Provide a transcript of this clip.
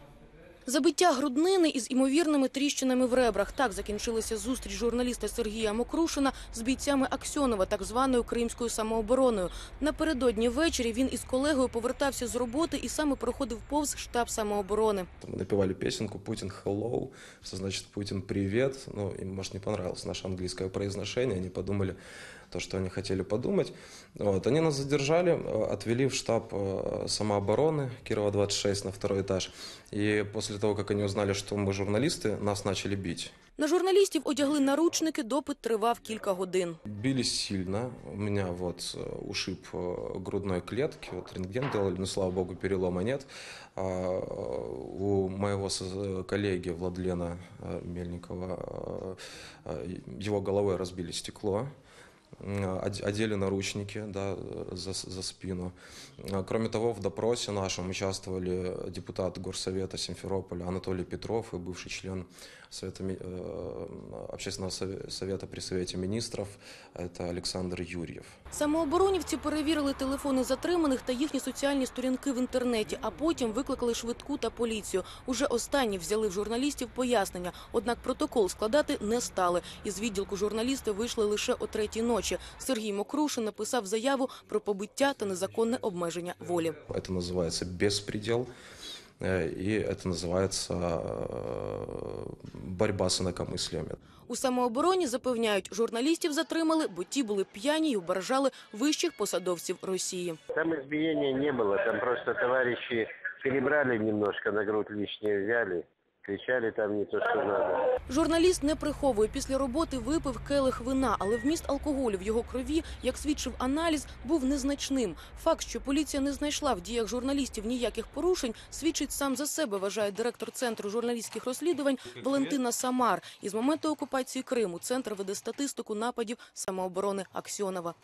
Забиття груднини із імовірними тріщинами в ребрах. Так закінчилася зустріч журналіста Сергія Мокрушина з бійцями Аксьонова, так званою кримською самообороною. Напередодні ввечері він із колегою повертався з роботи і саме проходив повз штаб самооборони. Там напевали песенку «Путин hello», что значит «Путин привет». Ну, им, может, не понравилось наше английское произношение, они подумали то, что они хотели подумать. Вот. Они нас задержали, э, отвели в штаб э, самообороны Кирова-26 на второй этаж. И после того, как они узнали, что мы журналисты, нас начали бить. На журналістів одягли наручники, допит тривав кілька годин. Били сильно. У мене вот э, ушиб грудної клітки, вот рентген делали, ну, слава богу, перелома нет. А у моего коллеги Владлена Мельникова его головой разбили стекло одели наручники да, за, за спину. Кроме того, в допросе нашем участвовали депутат Горсовета Симферополя Анатолий Петров и бывший член Совета, э, Общественного совета при Совете Министров это Олександр Юр'єв. Самооборонівці перевірили телефони затриманих та їхні соціальні сторінки в інтернеті, а потім викликали швидку та поліцію. Уже останні взяли в журналістів пояснення, однак протокол складати не стали. Із відділку журналісти вийшли лише о третій ночі ночі Сергій Мокрушин написав заяву про побиття та незаконне обмеження волі. Це називається безпреділ. Е, і це називається е, боротьба з інакомислями. у самообороні. Запевняють, журналістів затримали, бо ті були п'яні і ображали вищих посадовців Росії. Там ізбієння не було, там просто товариші перебрали немножко на грудь лишнє взяли кричали там не то, что надо. Журналіст не приховує, після роботи випив келих вина, але вміст алкоголю в його крові, як свідчив аналіз, був незначним. Факт, що поліція не знайшла в діях журналістів ніяких порушень, свідчить сам за себе, вважає директор центру журналістських розслідувань Валентина Самар. Із моменту окупації Криму центр веде статистику нападів самооборони Аксьонова.